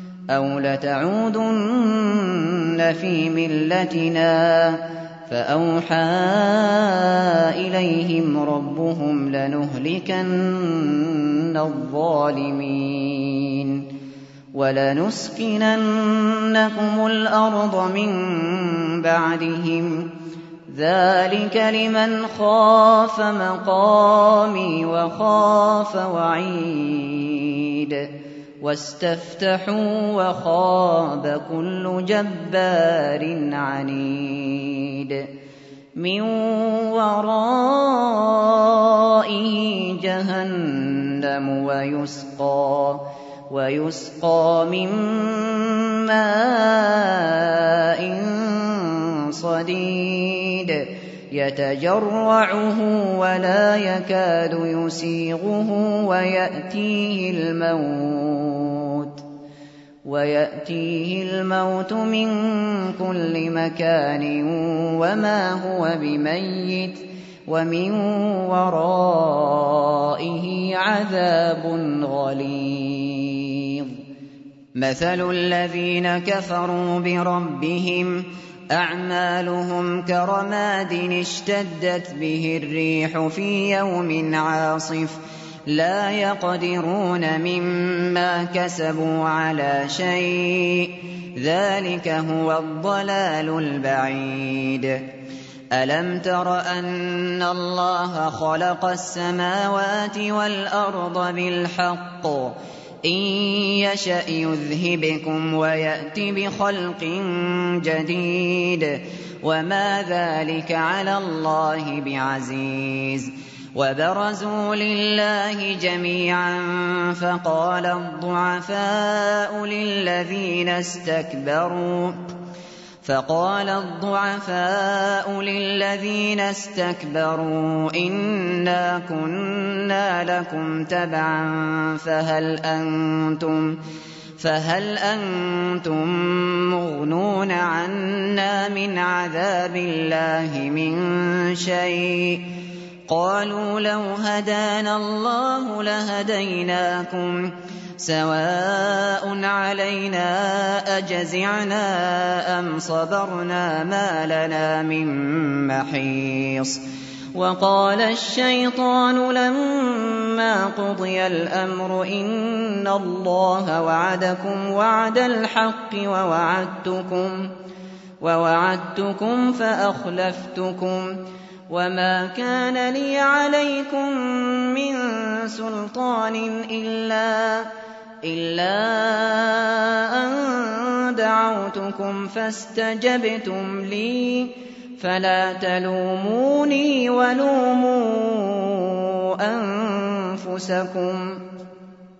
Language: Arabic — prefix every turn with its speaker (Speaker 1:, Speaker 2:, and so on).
Speaker 1: أو لتعودن في ملتنا فأوحى إليهم ربهم لنهلكن الظالمين. ولنسكننكم الأرض من بعدهم. ذلك لمن خاف مقامي وخاف وعيد. واستفتحوا وخاب كل جبار عنيد. من ورائه جهنم ويسقى. ويسقى من ماء صديد. يتجرعه ولا يكاد يسيغه ويأتيه الموت. ويأتيه الموت من كل مكان وما هو بميت ومن ورائه عذاب غليظ. مثل الذين كفروا بربهم أعمالهم كرماد اشتدت به الريح في يوم عاصف لا يقدرون مما كسبوا على شيء ذلك هو الضلال البعيد. ألم تر أن الله خلق السماوات والأرض بالحق إن يشأ يذهبكم ويأت بخلق جديد وما ذلك على الله بعزيز وبرزوا لله جميعا فقال الضعفاء للذين استكبروا فقال الضعفاء للذين استكبروا إنا كنا لكم تبعا فهل أنتم فهل أنتم مغنون عنا من عذاب الله من شيء قالوا لو هدانا الله لهديناكم سواء علينا أجزعنا أم صبرنا ما لنا من محيص وقال الشيطان لما قضي الأمر إن الله وعدكم وعد الحق ووعدتكم ووعدتكم فأخلفتكم وما كان لي عليكم من سلطان إلا إلا أن دعوتكم فاستجبتم لي فلا تلوموني ولوموا أنفسكم.